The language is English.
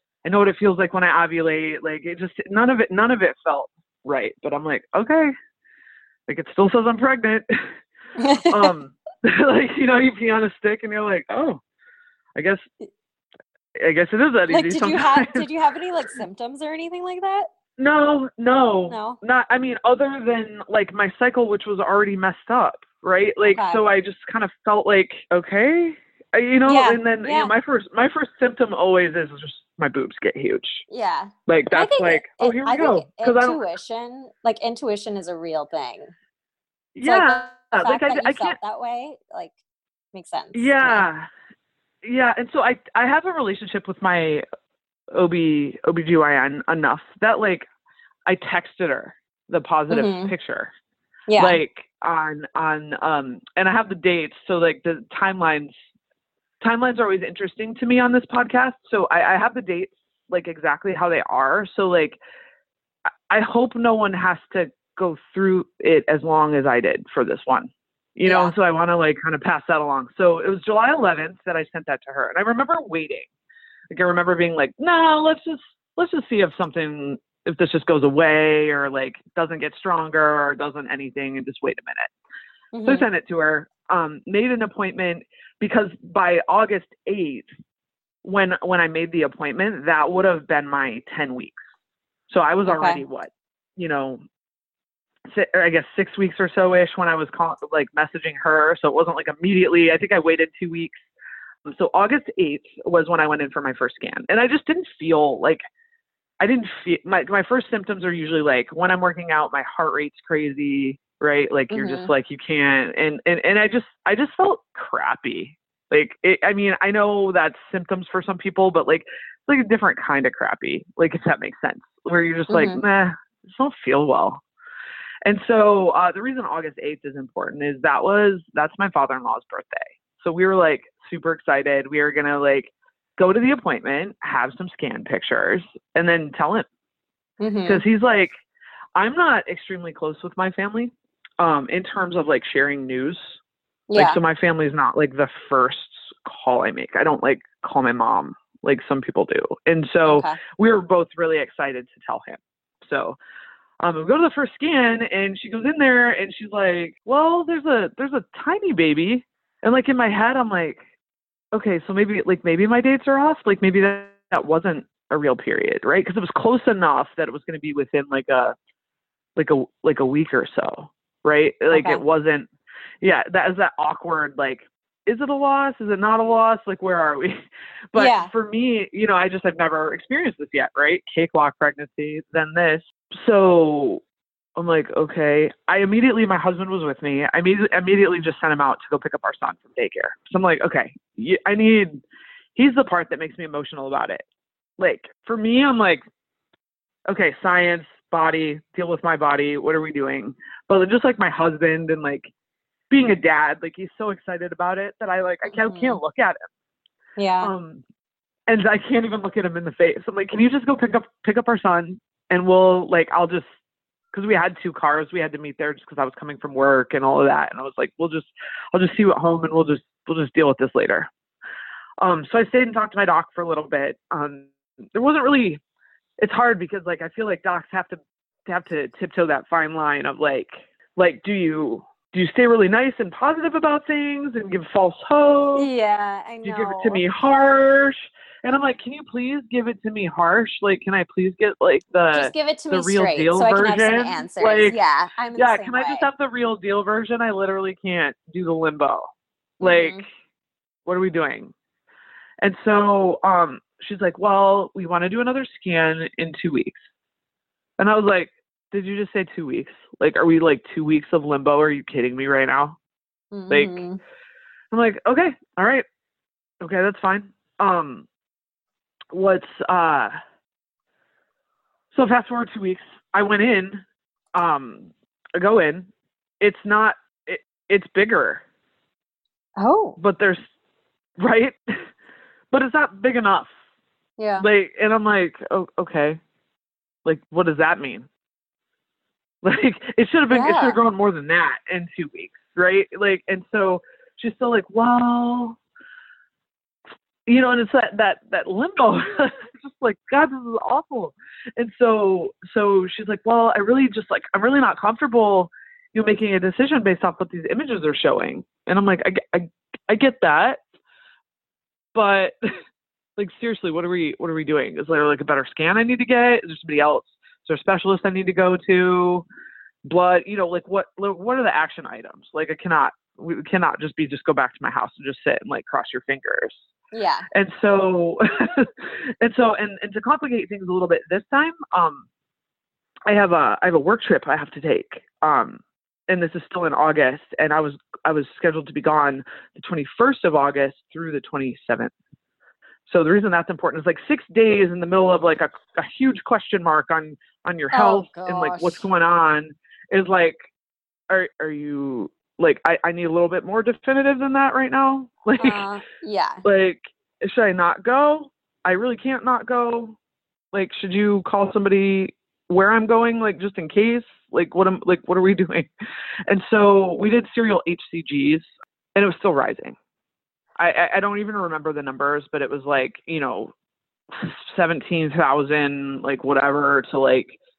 I know what it feels like when I ovulate. Like it just none of it none of it felt right. But I'm like, okay. Like it still says I'm pregnant. um like, you know, you pee on a stick and you're like, oh, I guess I guess it is that like, easy. Did you have did you have any like symptoms or anything like that? No, no. No. Not I mean, other than like my cycle which was already messed up, right? Like okay. so I just kind of felt like, okay. You know, yeah. and then yeah. you know, my first my first symptom always is just my boobs get huge. Yeah. Like that's like, it, oh here we I go. Because intuition, like intuition is a real thing. yeah. Like, like I, I can't that way, like makes sense. Yeah. Yeah. And so I I have a relationship with my OB OBGYN enough that like I texted her the positive Mhm. picture. Yeah. Like on on um and I have the dates, so like the timelines timelines are always interesting to me on this podcast. So I, I have the dates like exactly how they are. So like I hope no one has to go through it as long as I did for this one. You know, Yeah. so I want to like kind of pass that along. So it was July 11th that I sent that to her, and I remember waiting. Like I remember being like, "No, let's just let's just see if something if this just goes away or like doesn't get stronger or doesn't anything, and just wait a minute." So I Mhm. sent it to her. Um, made an appointment because by August 8th, when when I made the appointment, that would have been my 10 weeks. So I was Okay. already what, you know, I guess six weeks or so ish when I was call, like messaging her. So it wasn't like immediately. I think I waited two weeks. So August 8th was when I went in for my first scan, and I just didn't feel like I didn't feel my my first symptoms are usually like when I'm working out, my heart rate's crazy, right? Like you're just like you can't, and and and I just I just felt crappy. Like it, I mean, I know that's symptoms for some people, but like it's like a different kind of crappy. Like if that makes sense, where you're just like, Mhm. nah, I just don't feel well. And so uh, the reason August 8th is important is that was that's my father-in-law's birthday. So we were like super excited. We were gonna like go to the appointment, have some scan pictures, and then tell him because he's like, I'm not extremely close with my family, um, in terms of like sharing news. Yeah. Like, so my family's not like the first call I make. I don't like call my mom like some people do. And so okay. we were both really excited to tell him. So um, we go to the first scan, and she goes in there, and she's like, "Well, there's a there's a tiny baby," and like in my head, I'm like, "Okay, so maybe like maybe my dates are off. Like maybe that that wasn't a real period, right? Because it was close enough that it was going to be within like a like a like a week or so, right? Like Okay. it wasn't. Yeah, that is that awkward like. Is it a loss? Is it not a loss? Like, where are we? But Yeah. for me, you know, I just have never experienced this yet, right? Cakewalk pregnancy, then this. So I'm like, okay. I immediately, my husband was with me. I immediately, just sent him out to go pick up our son from daycare. So I'm like, okay, I need, he's the part that makes me emotional about it. Like, for me, I'm like, okay, science, body, deal with my body. What are we doing? But just like my husband and like being a dad, like he's so excited about it that I like, I can't, Mhm. can't look at him Yeah. um and i can't even look at him in the face i'm like can you just go pick up pick up our son and we'll like i'll just because we had two cars we had to meet there just because i was coming from work and all of that and i was like we'll just i'll just see you at home and we'll just we'll just deal with this later um so i stayed and talked to my doc for a little bit um there wasn't really it's hard because like i feel like docs have to have to tiptoe that fine line of like like do you do you stay really nice and positive about things and give false hope yeah, I know. do you give it to me harsh? And I'm like, can you please give it to me harsh? Like, can I please get like the Just give it to the me real straight deal so I can have version? some answers. Like, yeah, I'm the yeah? Can I just have the real deal version? I literally can't do the limbo. Like, Mhm. what are we doing? And so um, she's like, well, we want to do another scan in two weeks. And I was like, did you just say two weeks? Like, are we like two weeks of limbo? Are you kidding me right now? like, Mhm. I'm like, okay, all right, okay, that's fine. Um, what's uh, So fast forward two weeks, I went in, um, I go in. It's not. It, it's bigger. Oh. But there's, right. but it's not big enough. Yeah. Like, and I'm like, oh, okay. Like, what does that mean? Like, it should have been. yeah. It should have grown more than that in two weeks, right? Like, and so she's still like, well, you know, and it's that that that limbo. Just like, God, this is awful. And so, so she's like, well, I really just like, I'm really not comfortable, you know, making a decision based off what these images are showing. And I'm like, I, I, I get that, but like seriously, what are we, what are we doing? Is there like a better scan I need to get? Is there somebody else? Is there a specialist I need to go to? Blood, you know, like what, what are the action items? Like I cannot, we cannot just be just go back to my house and just sit and like cross your fingers Yeah. and so and so and, and to complicate things a little bit this time um i have a i have a work trip i have to take um and this is still in august and i was i was scheduled to be gone the 21st of august through the 27th so the reason that's important is like six days in the middle of like a, a huge question mark on on your Oh, health and like what's going on is like are are you like I, I need a little bit more definitive than that right now. Like Uh, yeah. like should i not go? I really can't not go. Like should you call somebody where i'm going like just in case? Like what am like what are we doing? And so we did serial hcgs and it was still rising. I i, I don't even remember the numbers but it was like you know 17000 like whatever to like